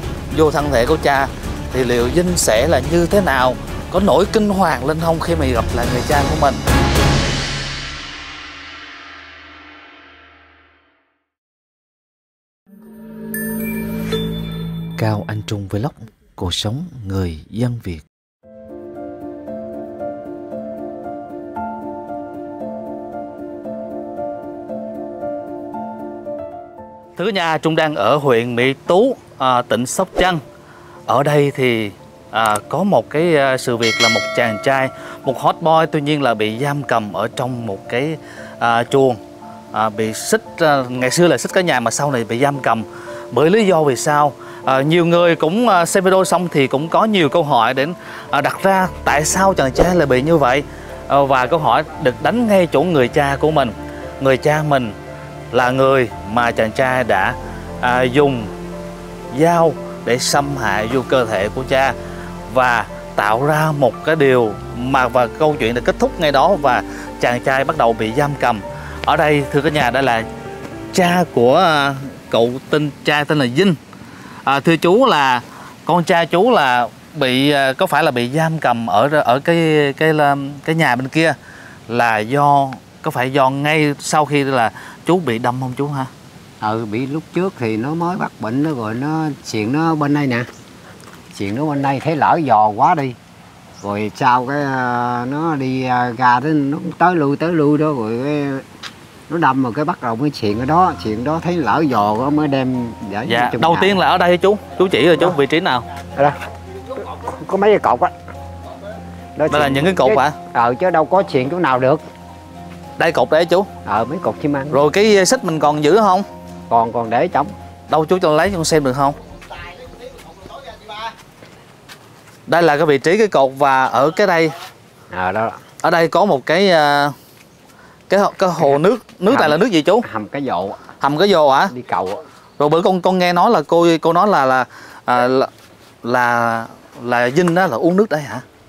vô thân thể của cha thì liệu Vinh sẽ là như thế nào? Có nổi kinh hoàng lên không khi mà gặp lại người cha của mình? Cao Anh Trung Vlog Cuộc sống người dân Việt Thưa cả nhà, Trung đang ở huyện Mỹ Tú, à, tỉnh Sóc Trăng. Ở đây thì à, có một cái à, sự việc là một chàng trai, một hot boy tuy nhiên là bị giam cầm ở trong một cái à, chuồng, à, bị xích, à, ngày xưa là xích cả nhà mà sau này bị giam cầm. Bởi lý do vì sao? À, nhiều người cũng à, xem video xong thì cũng có nhiều câu hỏi đến à, đặt ra tại sao chàng trai lại bị như vậy à, và câu hỏi được đánh ngay chỗ người cha của mình người cha mình là người mà chàng trai đã à, dùng dao để xâm hại vô cơ thể của cha và tạo ra một cái điều mà và câu chuyện đã kết thúc ngay đó và chàng trai bắt đầu bị giam cầm. Ở đây thưa cả nhà đây là cha của à, cậu tên trai tên là Vinh. À, thưa chú là con trai chú là bị à, có phải là bị giam cầm ở ở cái cái cái, cái nhà bên kia là do có phải do ngay sau khi là chú bị đâm không chú ha? Ừ bị lúc trước thì nó mới bắt bệnh nó rồi nó chuyện nó bên đây nè xiền nó bên đây thấy lỡ dò quá đi. Rồi sau cái à, nó đi à, ra tới nó tới lui tới lui đó rồi cái nó đâm rồi cái bắt đầu mới xiền ở đó. Xiền đó thấy lỡ dò quá mới đem để dạ đầu tiên là ở đây chú? Chú chỉ rồi chú vị trí nào? Ở đây. có mấy cái cột á. Đó đây là những cái cột hả? Ờ chứ đâu có xiền chỗ nào được. Đây cột đấy chú? Ờ mấy cột xi măng rồi cái xích mình còn giữ không? Còn còn để trống. Đâu chú cho lấy cho con xem được không đây là cái vị trí cái cột và ở cái đây. Ờ đó. Ở đây có một cái à, cái hồ- cái hồ nước. Nước này là nước gì chú? Hầm cái dộ hầm cái vô hả? Đi cầu rồi bữa con con nghe nói là cô cô nói là là à, là là là Vinh đó là uống nước đây hả?